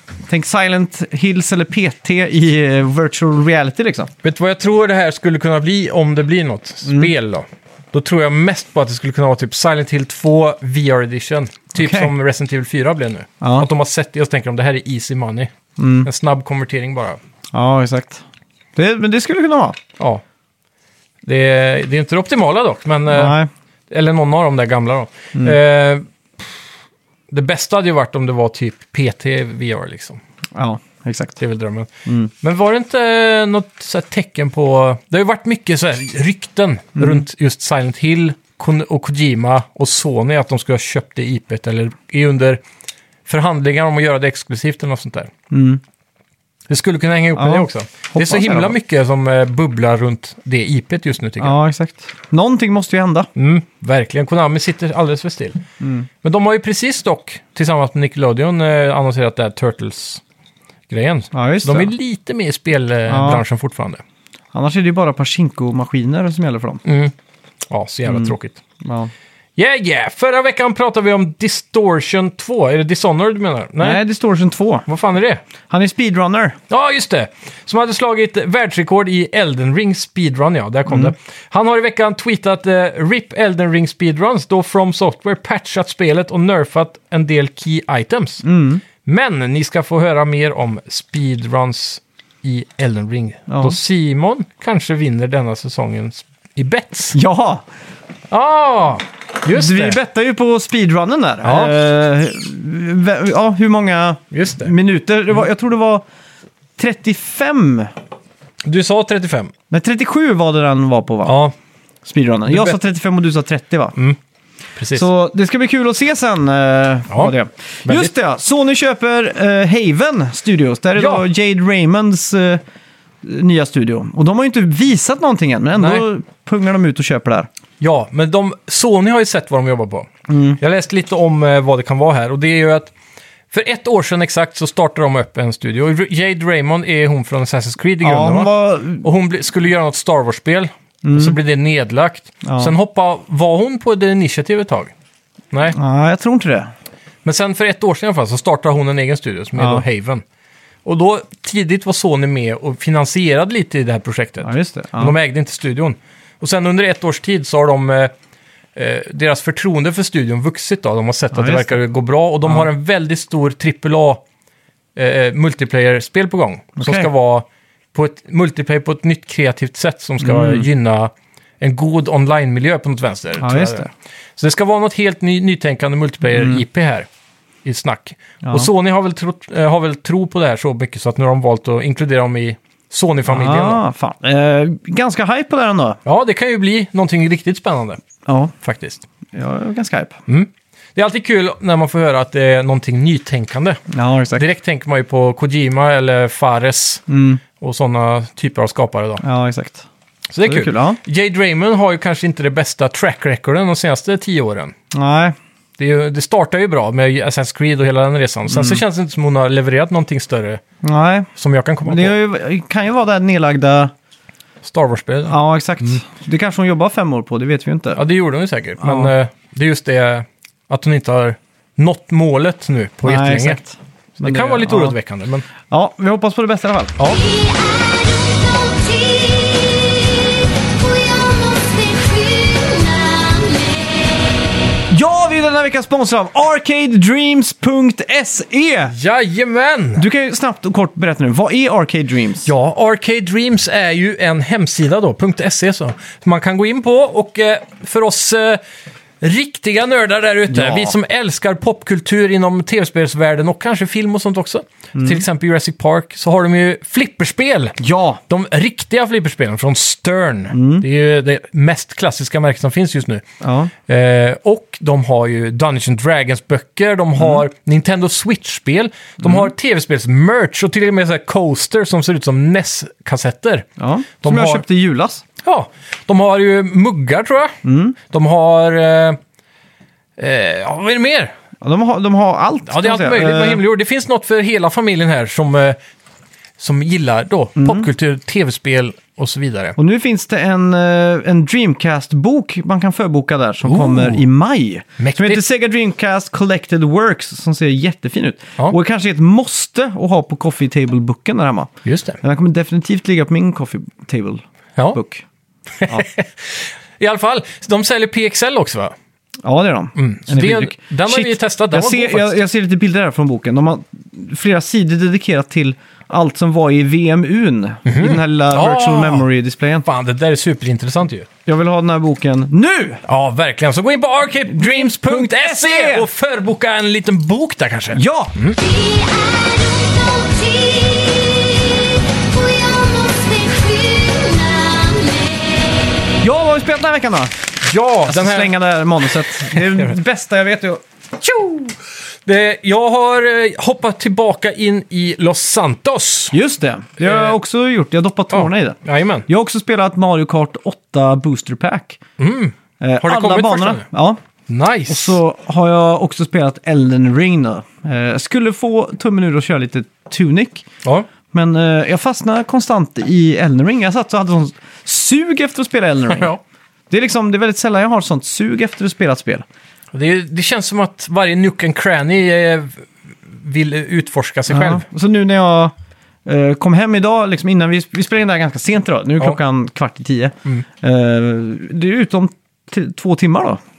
tänk Silent Hills eller PT i eh, virtual reality liksom. Vet du vad jag tror det här skulle kunna bli om det blir något Mm. spel då? Då tror jag mest på att det skulle kunna vara typ Silent Hill 2 VR Edition. Typ Okej. som Resident Evil 4 blev nu. Ja. Mm. Att de har sett det och så tänker de det här är easy money. En snabb konvertering bara. Ja, exakt. Det, men det skulle kunna vara. Ja. Det är, det är inte det optimala dock, men... eh, Nej. Mm. Eller någon av de där gamla då. Eh, det bästa hade ju varit om det var typ PT VR liksom. Ja, exakt. Det är väl drömmen. Mm. Men var det inte eh, något så här tecken på... Det har ju varit mycket så här rykten Mm. runt just Silent Hill Kon- och Kojima och Sony att de skulle ha köpt det IPet eller är under förhandlingar om att göra det exklusivt eller något sånt där. Det skulle kunna hänga ihop med Ja, det också. Det är hoppas så jag himla då. mycket som eh, bubblar runt det IPet just nu tycker jag. Ja, exakt. Någonting måste ju hända. Mm, verkligen. Konami sitter alldeles för still. Mm. Men de har ju precis dock, tillsammans med Nickelodeon, eh, annonserat det här Turtles-grejen. Ja, just de det. är lite med i spelbranschen fortfarande. Annars är det ju bara Pachinko-maskiner som gäller för dem. Mm. Ja, så jävla tråkigt. Ja. Yeah, yeah! Förra veckan pratade vi om Distortion 2. Är det Dishonored du menar? Nej. Distortion 2. Vad fan är det? Han är speedrunner. Ja, just det. Som hade slagit världsrekord i Elden Ring speedrun, ja. Där kom det. Han har i veckan tweetat eh, RIP Elden Ring speedruns då From Software patchat spelet och nerfat en del key items. Men ni ska få höra mer om speedruns i Elden Ring. Ja. Då Simon kanske vinner denna säsongen i bets. Ja, Ja, ah, just vi det. bettar ju på speedrunnen där. Ja. Eh, vä- ja, hur många Just det. Mm. minuter? Det var, jag tror det var 35. Du sa 35. Nej, 37 var det den var på va? Ja, Speedrunnen. Du Jag sa bet- 35 och du sa 30 va? precis. Så det ska bli kul att se sen. eh, vad det. är. väldigt. Just det, ja. Sony köper eh, Haven Studios. Där är Ja. då Jade Raymonds eh, nya studio. Och de har ju inte visat någonting än, men ändå pungar de ut och köper där. Ja, men de, Sony har ju sett vad de jobbar på. Mm. Jag läste lite om eh, vad det kan vara här och det är ju att för ett år sedan exakt så startade de upp en studio. Och Jade Raymond är hon från Assassin's Creed i grunden Ja, va? hon var Mm. Och hon bli- skulle göra något Star Wars-spel. Och så blev det nedlagt. Ja. Sen hoppa, var hon på The Initiative ett tag? Nej. Nej, jag tror inte det. Men sen för ett år sedan i alla fall så startade hon en egen studio som är Ja. då Haven. Och då tidigt var Sony med och finansierade lite i det här projektet. Ja, just det. Ja. Men de ägde inte studion. Och sen under ett års tid så har de... Eh, eh, deras förtroende för studion vuxit då. De har sett Ja, att det just verkar gå bra och de har en väldigt stor AAA eh, multiplayer-spel på gång. Som Okej. ska vara på ett multiplayer på ett nytt kreativt sätt som ska Mm. gynna en god online-miljö på något vänster. tror Ja, jag just det är. det. Så det ska vara något helt ny, nytänkande multiplayer-IP här i snack. Mm. Ja. Och Sony har väl, trott, eh, har väl tro på det här så mycket så att nu har de valt att inkludera dem i Sony-familjen. då. Ah, fan. Eh, ganska hype på det här ändå. Ja, det kan ju bli någonting riktigt spännande Ja, faktiskt. jag är ganska hype. Mm. Det är alltid kul när man får höra att det är någonting nytänkande. Ja, exakt. Direkt tänker man ju på Kojima eller Fares Mm. och sådana typer av skapare. Då. Ja, exakt. Så det är Det kul. är kul, ja. Jade Raymond har ju kanske inte det bästa track recorden de senaste tio åren. Nej, Det, är ju, det startar ju bra med Assassin's Creed och hela den resan. Sen Mm. så känns det inte som hon har levererat någonting större nej. som jag kan komma Men det på. är ju, kan ju vara det här nedlagda... Star Wars-spel. Ja. Ja, exakt. Det kanske hon jobbar fem år på, det vet vi ju inte. Mm. det gjorde hon ju säkert. Ja. Men eh, det är just det att hon inte har nått målet nu på Nej, jättelänge. exakt. Det Men kan vara lite ja. oroväckande. Men Ja, vi hoppas på det bästa i alla fall. ja, och jag måste skynda mig Ja, vi är denna vecka sponsrade av arcadedreams.se! jajamän! Du kan ju snabbt och kort berätta nu, vad är Arcade Dreams? Ja, Arcade Dreams är ju en hemsida då, .se så. som Man kan gå in på och eh, för oss eh, riktiga nördar där ute, Ja. vi som älskar popkultur inom tv-spelsvärlden och kanske film och sånt också, till exempel Jurassic Park, så har de ju flipperspel. Mm. Ja, Mm. De riktiga flipperspelen från Stern. Det är ju det mest klassiska märket som finns just nu. ja. Eh, och de har ju Dungeons and Dragons-böcker, Mm. de har Nintendo Switch-spel, de har tv-spels-merch och till och med så här coaster som ser ut som NES-kassetter. ja. De Som jag har- köpte i julas. Ja, de har ju muggar tror jag. Mm. De har... Eh, eh, ja, vad är det mer? Ja, de, har, de har allt. Ja, det är kan man allt säga. möjligt med Eh, himmel och jord. Det finns något för hela familjen här som, eh, som gillar då Mm. popkultur, tv-spel och så vidare. Och nu finins det en, eh, en Dreamcast-bok man kan förboka där som kommer i maj. Som Oh. Mäktigt. heter Sega Dreamcast Collected Works som ser jättefin ut. Ja. Och kanske är ett måste att ha på Coffee Table-boken där hemma. Just det. Men den kommer definitivt ligga på min Coffee Table-bok. Ja. I alla fall, de säljer PXL också va? Ja, det är de. så Mm. det- den har vi testat. Den jag, var god ser, jag, faktiskt. jag ser lite bilder här från boken. De har flera sidor dedikerat till allt som var i VMUn. I den här lilla Ah. Virtual Memory-displayen. Fan, det där är superintressant ju. Jag vill ha den här boken nu! Ja, verkligen. Så gå in på arcadedreams.se och förboka en liten bok där kanske. Ja! Mm. Det är ont om tid och jag måste skynda mig Ja, vad har vi spelat den här veckan då? ja alltså Den här... Alltså, Slänga det här manuset. Det är det bästa jag vet. ju. Tjo! Det, jag har eh, hoppat tillbaka in i Los Santos. Just det. Det har jag Eh. också gjort. Jag har doppat tårna i det. Jajamän. Jag har också spelat Mario Kart 8 Booster Pack. Eh, Mm. Har det alla kommit banorna. första nu? Ja. Nice. Så har jag också spelat Elden Ring nu. Eh, skulle få tummen ur och köra lite Tunic. Ja. Men eh, jag fastnar konstant i Elden Ring. Jag satt och hade sån sug efter att spela Elden Ring. Ja. Det är, liksom, det är väldigt sällan jag har sånt sug efter att spela ett spel. Det, det känns som att varje nuck and cranny eh, vill utforska sig själv. Ja. Så nu när jag eh, kom hem idag, liksom innan vi, vi spelade in det här ganska sent idag. Nu är Ja. Mm. klockan kvart i tio. Eh, det är utom t- två timmar då.